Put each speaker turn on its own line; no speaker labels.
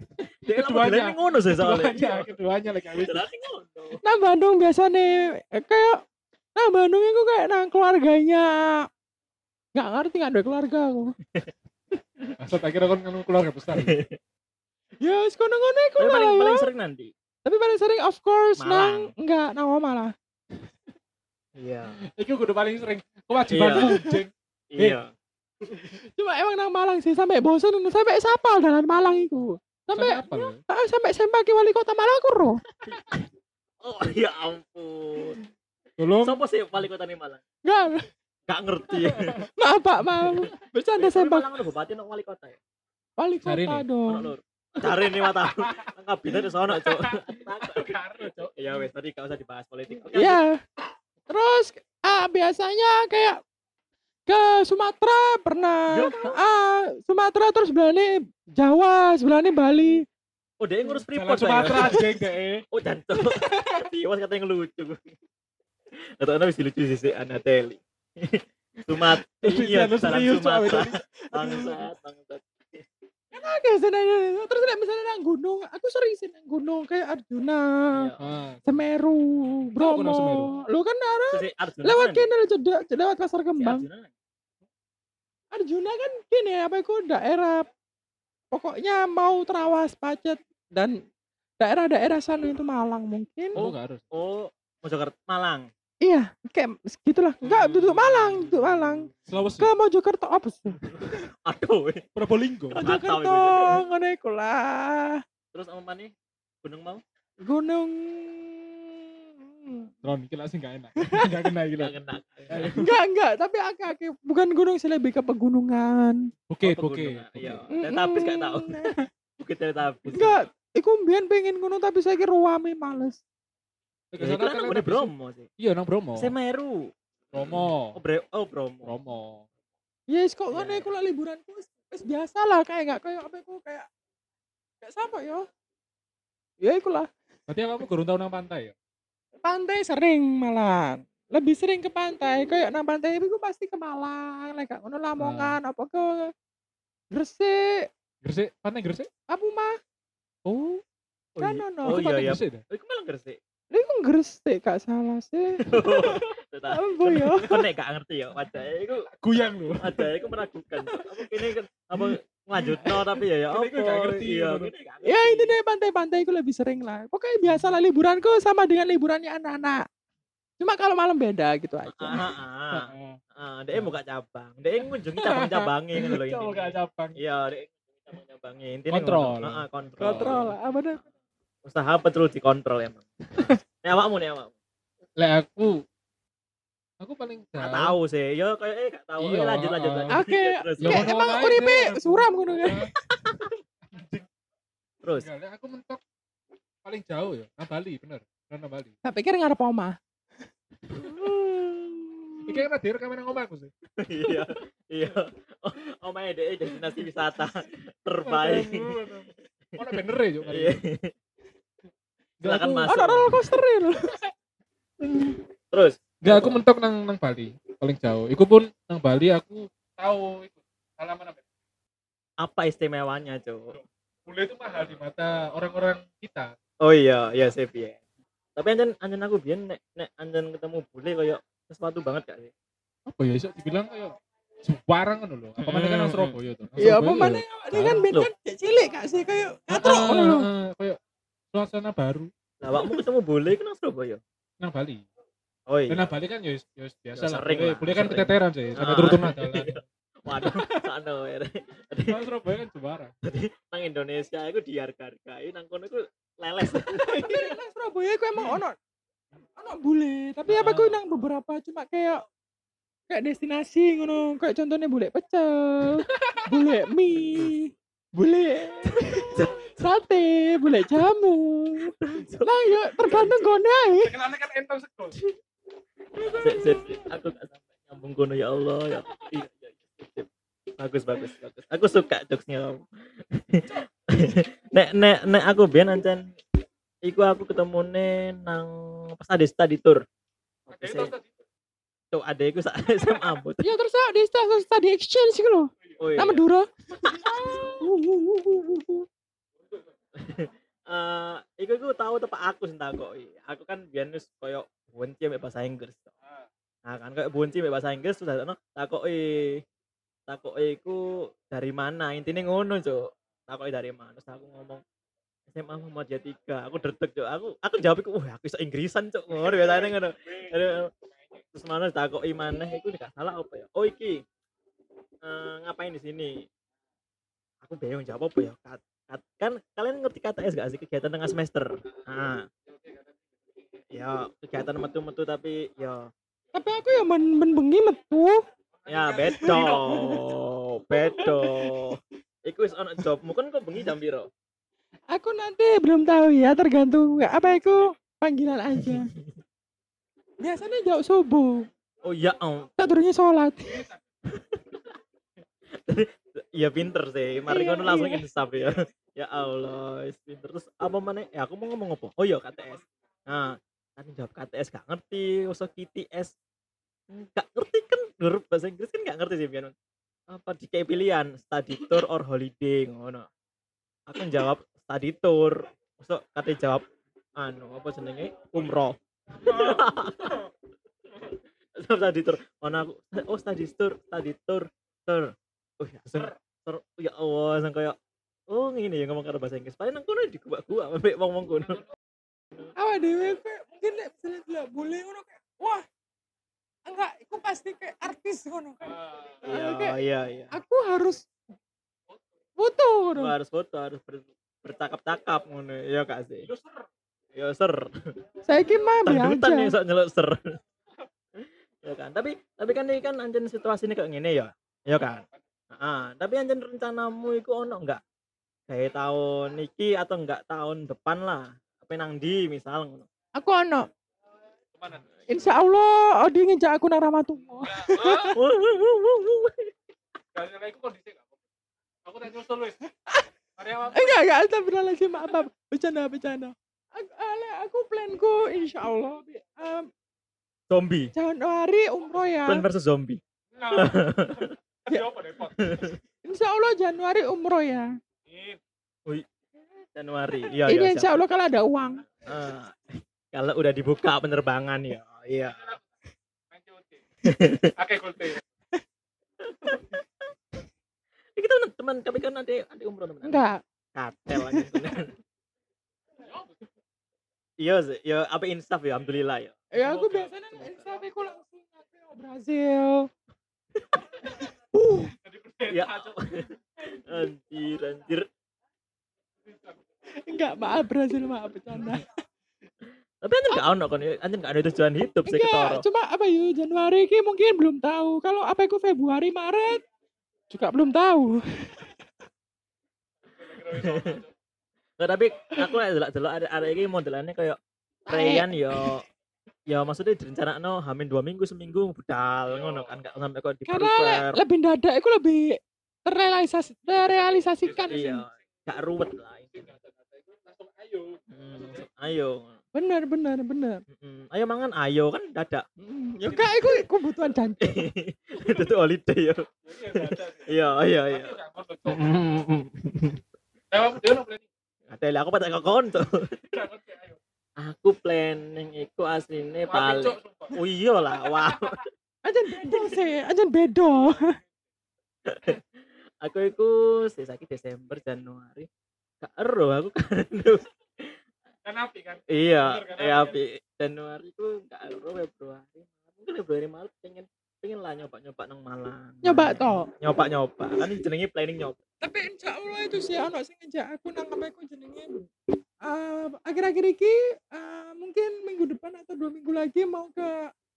Dia
Keduanya.
ngono sih soalnya.
Keduanya, keduanya lagi
ngono.
Nang Bandung biasa nih kayak nang Bandung itu kayak nang keluarganya nggak ngerti nggak ada keluarga aku.
Maksud akhirnya kan kan keluarga besar.
Ya, sekono-kono iku
Tapi
lah
paling
ya.
paling sering nanti.
Tapi paling sering of course
Malang.
nang enggak nang Malang.
Iya.
Itu kudu paling sering. Kewajibanmu, Jeng.
Iya.
Cuma emang nang Malang sih sampai bosan sampai sapal dalan Malang iku. Sampai
apa
ah, sampai sempaki wali kota Malang aku roh.
Oh ya ampun.
Tolong.
Sopo sih wali kota nih Malang?
Enggak,
Gak ngerti.
maaf Pak, maaf. Bercanda
Tapi
sempak
Malang ada bupati no wali kota ya.
wali
Cari
kota
nih.
Ono
dong.
Cari nih mata. Kabinet di sono, Cuk.
Karo, Cok.
Ya wes tadi gak usah dibahas politik. Oke,
Iya. Terus ah biasanya kayak ke Sumatera pernah.
Ya.
Ah, Sumatera terus belani Jawa, sebelahnya Bali.
Oh, dia ngurus Freeport
Sumatera,
saya.
Jeng, deh.
Oh, jantung. Tiwas katanya ngelucu. Atau ana wis lucu sih si Anateli. Sumat. Iya,
Lu
salam
serius, Cok,
Sumatera. Bangsat, bangsat.
Oke, senang Terus nek misalnya nang gunung, aku sering sih nang gunung kayak Arjuna,
Iya.
Ah,
Semeru? Bromo. Lu kan ada lewat
kan?
kene cedek lewat pasar
Si
kembang.
Arjuna kan?
Arjuna kan gini apa itu daerah pokoknya mau terawas pacet dan daerah-daerah sana itu Malang mungkin.
oh, enggak harus.
Oh, Mojokerto, Malang.
Iya, kayak gitulah. Enggak,
Hmm.
duduk Malang, duduk Malang.
Sulawesi.
Ke Mojokerto apa sih?
Aduh.
Probolinggo.
Mojokerto ngono iku lah.
Terus apa mana? Gunung mau?
Gunung
Ron, iki sih enggak enak. Enggak kena iki
Gak
lho.
kena.
enggak enggak tapi agak bukan gunung sih lebih ke pegunungan
Bukit,
Oh,
bukit.
pegunungan. Iya.
bukit.
Teletubbies gak tahu. Bukit Teletubbies.
enggak iku mbiyen pengen gunung tapi saya kira ruame males
Ya, itu
kan
kan Bromo sih.
Iya, nang Bromo.
Semeru.
Bromo.
Oh, Bre oh Bromo.
Bromo.
Yes, kok ngono
Iya.
iku lah liburanku wis wis biasa lah kayak enggak kayak apa iku kayak kayak sama ya. Ya iku lah.
Berarti kamu kurang tahu nang pantai ya?
Pantai sering malah. Lebih sering ke pantai, kayak nang pantai iku pasti ke Malang, lek gak ngono Lamongan apa ke Gresik,
Gresik, pantai Gresik.
apa mah?
Oh. Oh,
Kan
iya.
Oh, iya,
pantai
iya.
Gresik dah.
Oh, iku malah Gresik.
Ini kan Gresik gak salah sih.
Tetap.
Apa ya?
Kau nek gak ngerti ya, wajahnya iku
Guyang lu.
wajahnya iku meragukan. Aku kini kan apa lanjutno tapi ya ya apa?
iku gak ngerti,
Iya, gak ngerti.
Ya intinya pantai-pantai itu lebih sering lah. Pokoknya biasa lah liburanku sama dengan liburannya anak-anak. Cuma kalau malam beda gitu aja.
ah, ah. Ah, dia buka cabang. Dia ngunjungi cabang-cabangnya ngono lho
Coba
intinya.
gak cabang.
Iya, dia ngunjungi cabang-cabangnya. Intinya
Kontrol.
Heeh, kontrol.
Kontrol apa?
Usaha betul dikontrol emang. Nek awakmu nih awakmu.
Lek aku aku paling
Gak tahu sih. Yo kayak eh gak tahu.
Iya,
lanjut lanjut lanjut.
Oke,
Terus
Ya, ngono
emang uripe suram ngono kan.
terus.
Lek aku mentok paling jauh ya, nang Bali, bener. Bener nang Bali.
Tak pikir ngarep omah.
Iki kan ada rekaman nang omahku sih.
Iya. Iya. Oh, deh destinasi wisata terbaik.
Ono bener ya, Juk.
Iya. Silakan
aku-
masuk.
Oh, roller coaster.
Terus.
Enggak, aku mentok nang nang Bali, paling jauh. Iku pun nang Bali aku tahu iku halaman apa.
Apa istimewanya, Cuk?
Bule itu mahal di mata orang-orang kita.
Oh iya, iya sih ya. Tapi anjen anjen aku biyen nek nek anjen ketemu bule koyo sesuatu banget gak sih?
Apa ya iso dibilang kayak sembarang ngono lho. Apa mana kan nang Surabaya tuh.
Iya, apa mana
ya.
ini kan kan cek cilik gak sih kayak
Ah,
katro ngono lho.
ah, kayak suasana baru
Lah awakmu ketemu bule ku nang Surabaya.
nang Bali.
Oh iya.
nang Bali kan ya ya wis biasa
Ya,
lah.
sering
Bule,
lah,
bule kan keteteran sih, sampai
Ah.
turun-turun dalan.
Waduh, sakno ya.
Nang Surabaya kan juara.
Nang Indonesia iku dihargai, nang kono iku leles.
Tapi nang Surabaya ku emang ono ono bule, tapi apa ku nang beberapa cuma kayak kayak destinasi ngono, kayak contohnya bule pecel, bule mie, bule sate, bule jamu. Lah ya tergantung gone ae.
Kenane kan entong sego.
Sip, sip, sip. Aku gak sampai nyambung kono ya Allah ya. Iya, iya, iya. Bagus, bagus, bagus. Aku suka jokesnya kamu. nek nek nek aku biyen ancen iku aku ketemune nang pas ada study tour.
Ada.
Tuh ada iku sak SMA bot.
Ya terus di studi study exchange gitu loh.
Oh iya.
Nama Dura.
Eh, iku iku tahu tepak aku sing takoki. Aku kan biyen wis koyo bunci ambek bahasa Inggris. Nah, kan koyo bunci ambek bahasa Inggris terus ono takoki. Takoki iku dari mana? Intine ngono, Cuk. Takoki dari mana? Terus aku ngomong SMA Muhammadiyah 3. Aku dretek, Cuk. Aku aku jawab iku, "Wah, aku iso Inggrisan, Cuk." Ngono biasane ngono. Terus mana takoki maneh iku gak salah apa ya? Oh, iki. Eh, ngapain di sini? Aku bingung jawab apa ya? Kan kalian ngerti KTS gak sih kegiatan tengah semester? Nah, ya kegiatan metu-metu tapi ya
Tapi aku ya men, men bengi metu.
ya bedo bedo iku wis ono jobmu kan kok bengi jam piro
Aku nanti belum tahu ya, tergantung apa itu panggilan aja. Biasanya jauh subuh,
oh ya om
tak turunnya sholat.
ya pinter sih mari
Iya,
ngono langsung
iya.
insaf ya ya Allah pinter. Terus apa mana ya aku mau ngomong apa? Oh iya KTS nah tadi jawab KTS gak ngerti. Usah KTS gak ngerti kan? Huruf bahasa Inggris kan gak ngerti sih biar apa kayak pilihan study tour or holiday? Ngono. Aku jawab study tour. Usah kate jawab anu apa jenenge? Umroh. Study tour. Mana aku oh study tour study tour tour. Oh ya tour. Ya Allah langsung kayak oh ini ya ngomong karo bahasa Inggris. Paling nang kono di gua gua ambek ngomong kono.
Awak dewe kayak mungkin nek misalnya dia boleh ngono kayak wah enggak, aku pasti kayak artis ngono kan.
iya iya iya.
Aku harus foto ngono.
Harus foto harus ber, bercakap-cakap ngono. Ya kak sih. Ya ser.
Saya ki mah
dangdutan nih sok nyeluk ser. Ya kan tapi tapi kan ini kan anjen situasi ini kayak gini ya. Ya kan ah tapi anjen rencanamu itu ono enggak kayak tahun iki atau enggak tahun depan lah apa nang di misal ngono
Aku ono. Insya Allah Odi ngejak aku nang Ramatullah.
Kalian kayak aku kondisi gak? Aku tak nyusul wis.
Enggak, enggak, astagfirullahaladzim, maaf, maaf. Bercanda, bercanda. Aku, aku planku insya Allah bi- em,
zombie
Januari umroh ya.
Plan versus zombie
Nah. Repot?
Insya Allah Januari umroh ya.
Januari. Iya,
Ini
iya.
insya. Allah kalau ada uang.
Eh, kalau udah dibuka penerbangan ya. Iya.
Oke,
kita teman tapi kan ada ada umroh teman.
Enggak.
Katel aja. bener. Iya ya apa insaf ya, alhamdulillah ya.
Ya aku biasanya Instagram aku langsung Brazil.
Ya. anjir, anjir.
Enggak, maaf Brazil, maaf bercanda.
Tapi anjir gak ono kan, anjir gak ada tujuan hidup sih ketoro.
Enggak, cuma apa yuk Januari ini mungkin belum tahu. Kalau apa itu Februari, Maret juga belum tahu.
Nggak, tapi aku lek delok-delok ada ada iki modelannya kayak Rayan yo ya maksudnya direncanakan hamin dua minggu seminggu budal ngono kan gak sampai kok di
Karena lebih dadak itu lebih terrealisasi terrealisasikan
iya gak ruwet lah
ayo.
Hmm, ayo.
Bener, bener, bener.
Mm, ayo mangan ayo kan dadak.
Hmm, Ya kak, itu kebutuhan jantung.
itu tuh holiday yo. Iya iya iya. Ada lah aku pada kokon tuh aku planning iku asline paling oh iya lah wow
Ajan bedo sih, ajan bedo.
aku iku sih sakit Desember Januari gak ero aku kan
Kan api kan?
iya
kan,
iya
Abi?
api Januari ku gak ero Februari mungkin Februari Maret pengen pengen lah nyoba nyoba nang Malang
Nyoba toh.
nyoba nyoba kan jenenge planning nyoba
Tapi insya Allah itu sih ono sing ngejak aku nang apa aku jenenge. Akhir-akhir ini eh, mungkin minggu depan atau dua minggu lagi mau ke